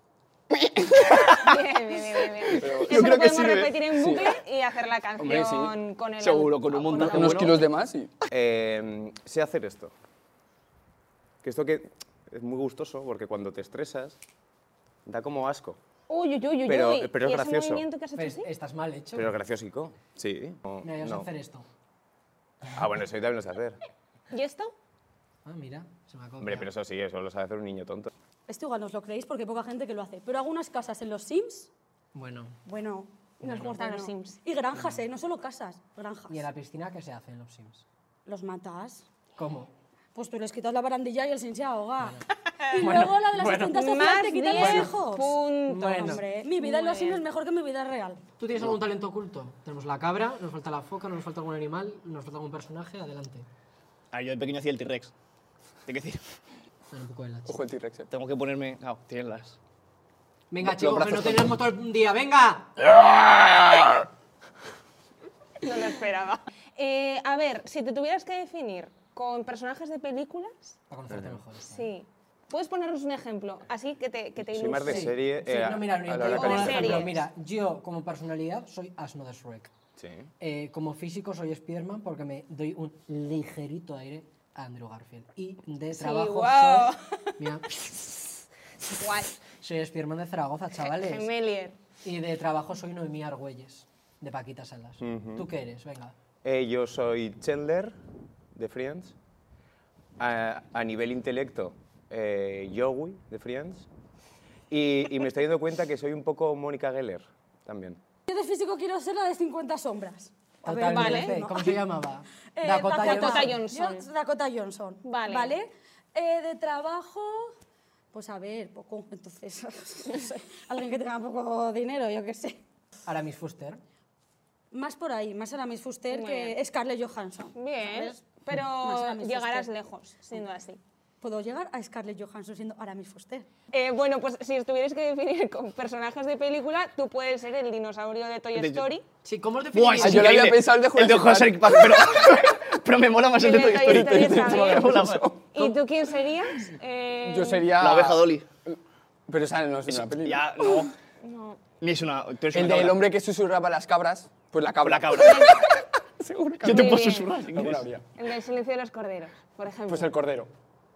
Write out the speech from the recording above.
bien, bien, bien, bien. Eso Pero- Yo lo creo que podemos sirve. repetir en Sí. bucle y hacer la canción Hombre, sí. con el Seguro, con un montaje Unos bueno. kilos de más y. Eh, sé hacer esto. Que esto que es muy gustoso porque cuando te estresas da como asco, Uy, uy, uy, uy. Pero- uy. pero es ¿Y ese gracioso. movimiento que has hecho Pues, así? estás mal hecho. pero graciosico. Sí. No, Mira, vamos no. a hacer esto. Ah, bueno, eso yo también lo sé hacer. ¿Y esto? Ah, mira, se me ha Hombre, pero eso sí, eso lo sabe hacer un niño tonto. Esto igual no os lo creéis porque hay poca gente que lo hace. Pero algunas casas en los Sims, Bueno, bueno. Nos gustan los Sims. Y granjas, ¿eh? No solo casas, granjas. ¿y en la piscina qué se hace en los Sims? Los matas. ¿Cómo? Pues tú les quitas la barandilla y el Sim se ahoga. Y luego la de las cuentas Más sociales te quita los 10 hijos. puntos. Bueno. Hombre, mi vida en los Muy Sims bien. es mejor que mi vida real. ¿Tú tienes algún talento oculto? Tenemos la cabra, nos falta la foca, nos falta algún animal, nos falta algún personaje, adelante. Ah, yo de pequeño hacía el T-Rex. Tengo que decir, Dale un poco de la chica. Ojo el T-Rex. eh. tengo que ponerme. Claro, tienen las. Venga, Los chicos, que brazos no con- tenemos todo el día, venga. No lo esperaba. Eh, a ver, si te tuvieras que definir con personajes de películas, Para conocerte mejor. sí. ¿Puedes ponernos un ejemplo? Así que te, que te Soy más de ilustre. serie. Sí, eh, no, mira, a no, la yo hora tengo que un como hay- serie. ejemplo, series. mira, yo como personalidad soy asno de Shrek. Sí. Eh, como físico soy Spiderman porque me doy un ligerito aire a Andrew Garfield. Y de trabajo guau. soy... Mira, Guay. soy Spiderman de Zaragoza, Pues, chavales. Gemelier. Y de trabajo soy Noemí Argüelles, de Paquita Salas. ¿Tú qué eres? Venga. Eh, yo soy Chandler de Friends. A, a nivel intelecto, eh, Joey de Friends. Y, y me estoy dando cuenta que soy un poco Mónica Geller también. Yo de físico quiero ser la de 50 sombras. A ver, Totalmente. vale, ¿no? ¿Cómo se llamaba? Eh, Dakota, Dakota Johnson. Johnson. Yo- Dakota Johnson. Vale. Eh, de trabajo, pues a ver, poco. Entonces, no sé, alguien que tenga poco dinero, yo qué sé. Aramis Fuster. Más por ahí, más Aramis Fuster Muy que bien. Scarlett Johansson. Bien. ¿sabes? Más Pero Aramis llegarás Fuster. lejos, siendo así. Puedo llegar a Scarlett Johansson siendo Aramis Fuster. Eh, bueno, pues si estuvieras que definir con personajes de película, tú puedes ser el dinosaurio de Toy De- Story. Sí, ¿cómo os Buah, definiríais? es Ah, yo le había increíble. pensado el de El de Jurassic Jurassic Park, pero, pero me mola más el de El de Toy Story. Toy Story Me mola también. más. ¿Y tú quién serías? Eh, Yo sería. La oveja Dolly. Pero esa no es una película. Ya, no. Ni es una. tú eres El una del cabra. hombre que susurraba a las cabras, pues la cabra. La cabra. Yo te Muy puedo bien. susurrar. si Alguna quieres. habría. El del silencio de los corderos, por ejemplo. Pues el cordero.